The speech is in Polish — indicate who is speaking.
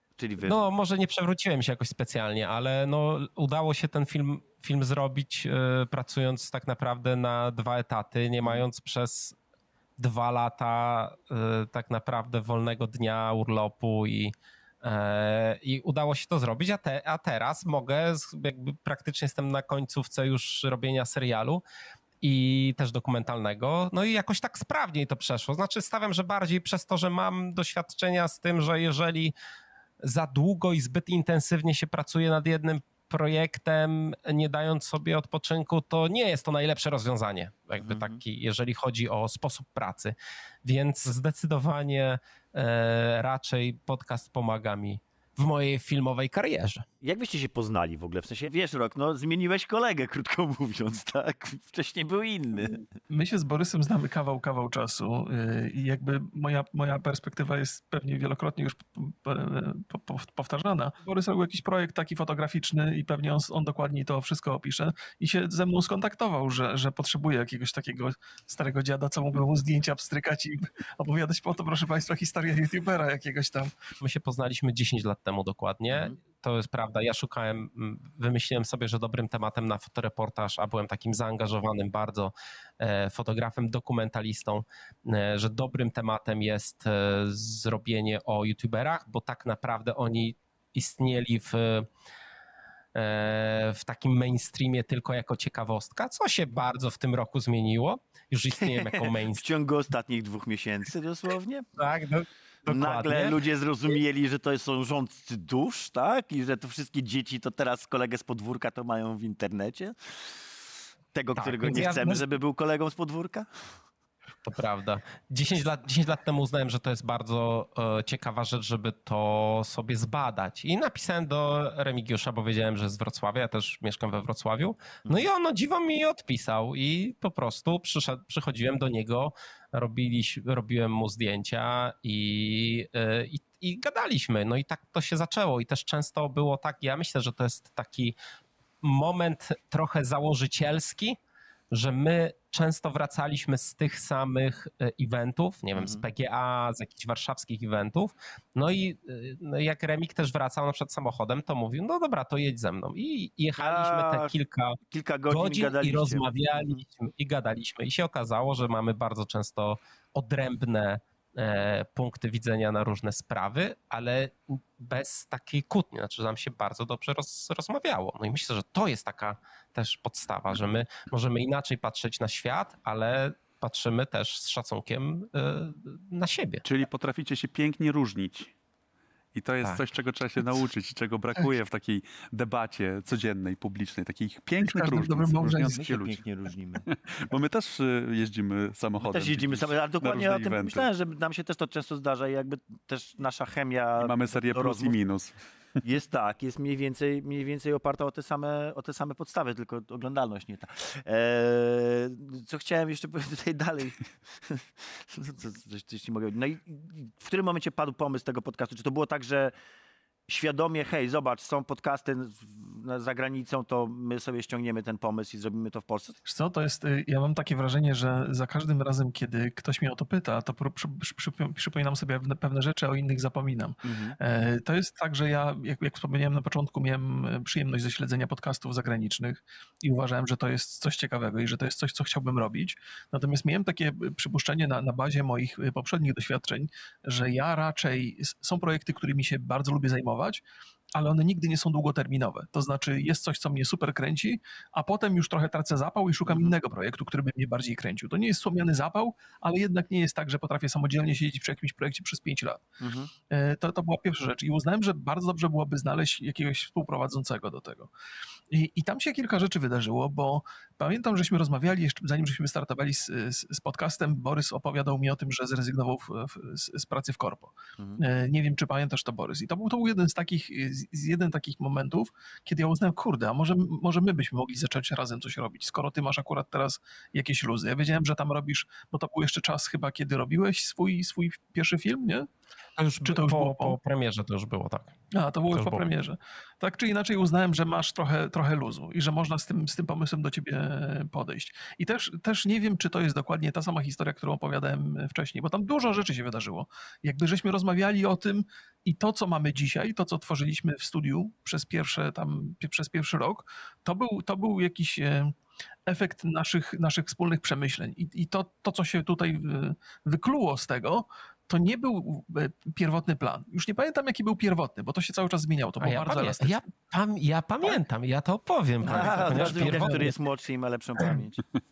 Speaker 1: Czyli wy...
Speaker 2: No, może nie przewróciłem się jakoś specjalnie, ale no, udało się ten film, film zrobić e, pracując tak naprawdę na dwa etaty, nie mając przez dwa lata e, tak naprawdę wolnego dnia, urlopu i, i udało się to zrobić, a, te, a teraz mogę, jakby praktycznie jestem na końcówce już robienia serialu i też dokumentalnego. No i jakoś tak sprawniej to przeszło. Znaczy, stawiam, że bardziej przez to, że mam doświadczenia z tym, że jeżeli za długo i zbyt intensywnie się pracuje nad jednym projektem, nie dając sobie odpoczynku, to nie jest to najlepsze rozwiązanie, jakby
Speaker 1: Mhm.
Speaker 2: taki, jeżeli chodzi o sposób pracy. Więc zdecydowanie raczej podcast pomaga mi w mojej filmowej karierze.
Speaker 1: Jak byście się poznali w ogóle? W sensie, wiesz, Rok, no zmieniłeś kolegę, krótko mówiąc, tak? Wcześniej był inny.
Speaker 3: My się z Borysem znamy kawał, kawał czasu yy, i jakby moja, moja perspektywa jest pewnie wielokrotnie już po- powtarzana. Borys robił jakiś projekt taki fotograficzny i pewnie on, on dokładniej to wszystko opisze i się ze mną skontaktował, że, że potrzebuje jakiegoś takiego starego dziada, co mógłby mu zdjęcia pstrykać i opowiadać po to, proszę Państwa, historię youtubera jakiegoś tam.
Speaker 2: My się poznaliśmy 10 lat temu dokładnie.
Speaker 1: Mhm.
Speaker 2: To jest prawda. Ja szukałem, mm, wymyśliłem sobie, że dobrym tematem na fotoreportaż, a byłem takim zaangażowanym bardzo e, fotografem, dokumentalistą, e, że dobrym tematem jest e, zrobienie o youtuberach, bo tak naprawdę oni istnieli w w takim mainstreamie tylko jako ciekawostka, co się bardzo w tym roku zmieniło. Już istnieją jako
Speaker 1: W
Speaker 2: mainstream.
Speaker 1: ciągu ostatnich dwóch miesięcy dosłownie.
Speaker 2: Tak, do,
Speaker 1: Nagle
Speaker 2: dokładnie.
Speaker 1: ludzie zrozumieli, że to są rządcy dusz, tak? I że to wszystkie dzieci to teraz kolegę z podwórka to mają w internecie. Tego,
Speaker 2: Tak,
Speaker 1: którego nie
Speaker 2: ja
Speaker 1: chcemy,
Speaker 2: bez-
Speaker 1: żeby był kolegą z podwórka?
Speaker 2: To prawda. 10 lat, 10 lat temu uznałem, że to jest bardzo e, ciekawa rzecz, żeby to sobie zbadać. I napisałem do Remigiusza, bo wiedziałem, że z Wrocławia, ja też mieszkam we Wrocławiu. No i on o dziwo mi odpisał i po prostu przyszedł, przychodziłem do niego, robiliś, robiłem mu zdjęcia i, e, i, i gadaliśmy. No i tak to się zaczęło. I też często było tak, ja myślę, że to jest taki moment trochę założycielski, że my często wracaliśmy z tych samych e, eventów, nie wiem, z
Speaker 1: Mhm.
Speaker 2: PGA, z jakichś warszawskich eventów. No i e, no jak Remik też wracał na przykład samochodem, to mówił, no dobra, to jedź ze mną. I jechaliśmy te kilka
Speaker 1: Kilka godzin,
Speaker 2: godzin i rozmawialiśmy i gadaliśmy. I się okazało, że mamy bardzo często odrębne punkty widzenia na różne sprawy, ale bez takiej kłótni. Znaczy, że nam się bardzo dobrze roz, rozmawiało. No i myślę, że to jest taka też podstawa, że my możemy inaczej patrzeć na świat, ale patrzymy też z szacunkiem e, na siebie.
Speaker 4: Czyli potraficie się pięknie różnić. I to jest
Speaker 2: Tak.
Speaker 4: coś, czego trzeba się nauczyć i czego brakuje w takiej debacie codziennej, publicznej, takich pięknych różnic, różniących
Speaker 1: My
Speaker 4: się ludzi.
Speaker 1: pięknie różnimy.
Speaker 4: Bo my też y, jeździmy samochodem.
Speaker 1: Też jeździmy sobie, ale dokładnie o tym
Speaker 4: eventy.
Speaker 1: myślałem, że nam się też to często zdarza i jakby też nasza chemia
Speaker 4: I mamy serię plus i minus.
Speaker 1: Jest tak, jest mniej więcej, mniej więcej oparta o te same, o te same podstawy, tylko oglądalność nie ta. Eee, co chciałem jeszcze powiedzieć tutaj dalej? Co- coś, coś nie mogę. No i w którym momencie padł pomysł tego podcastu? Czy to było tak, że świadomie, hej, zobacz, są podcasty za granicą, to my sobie ściągniemy ten pomysł i zrobimy to w Polsce?
Speaker 3: Co, to jest, y, ja mam takie wrażenie, że za każdym razem, kiedy ktoś mnie o to pyta, to przy, przy, przy, przypominam sobie pewne, rzeczy, a o innych zapominam. E, To jest tak, że ja, jak, jak wspomniałem na początku, miałem e, przyjemność ze śledzenia podcastów zagranicznych i uważałem, że to jest coś ciekawego i że to jest coś, co chciałbym robić. Natomiast miałem takie e, przypuszczenie na, na bazie moich poprzednich doświadczeń, że ja raczej, są projekty, którymi się bardzo lubię zajmować, kontynuować, ale one nigdy nie są długoterminowe. To znaczy jest coś, co mnie super kręci, a potem już trochę tracę zapał i szukam
Speaker 1: Mhm.
Speaker 3: innego projektu, który by mnie bardziej kręcił. To nie jest słomiany zapał, ale jednak nie jest tak, że potrafię samodzielnie siedzieć przy jakimś projekcie przez 5 lat.
Speaker 1: Mhm.
Speaker 3: E, To, to była pierwsza rzecz. I uznałem, że bardzo dobrze byłoby znaleźć jakiegoś współprowadzącego do tego. I, I tam się kilka rzeczy wydarzyło, bo pamiętam, żeśmy rozmawiali jeszcze zanim żeśmy startowali z, z, z podcastem. Borys opowiadał mi o tym, że zrezygnował w, w, z, z pracy w korpo.
Speaker 1: Mhm.
Speaker 3: E, Nie wiem, czy pamiętasz to, Borys. I to był, to był jeden z takich, z, jeden takich momentów, kiedy ja uznałem, kurde, a może, może my byśmy mogli zacząć razem coś robić, skoro ty masz akurat teraz jakieś luzy. Ja wiedziałem, że tam robisz, bo to był jeszcze czas chyba, kiedy robiłeś swój, swój pierwszy film, nie?
Speaker 2: To już,
Speaker 3: Czy to już
Speaker 2: po,
Speaker 3: było po-
Speaker 2: premierze to już było, tak.
Speaker 3: A, to było
Speaker 2: To
Speaker 3: już po
Speaker 2: było.
Speaker 3: premierze. Tak czy inaczej uznałem, że masz trochę, trochę luzu i że można z tym, z tym pomysłem do ciebie podejść. I też, też nie wiem, czy to jest dokładnie ta sama historia, którą opowiadałem wcześniej, bo tam dużo rzeczy się wydarzyło. Jakby żeśmy rozmawiali o tym i to, co mamy dzisiaj, to, co tworzyliśmy w studiu przez, pierwsze, tam, przez pierwszy rok, to był, to był jakiś e, efekt naszych, naszych wspólnych przemyśleń. I, i to, to, co się tutaj wykluło z tego, to nie był e, pierwotny plan. Już nie pamiętam, jaki był pierwotny, bo to się cały czas zmieniało. To
Speaker 2: A
Speaker 3: było
Speaker 2: ja,
Speaker 3: bardzo
Speaker 2: pamię-
Speaker 3: elastyczne.
Speaker 2: ja, pam, ja pamiętam, ja to opowiem.
Speaker 1: A,
Speaker 2: Państwu,
Speaker 1: od
Speaker 2: ponieważ pierwotny,
Speaker 1: który jest młodszy i ma lepszą pamięć.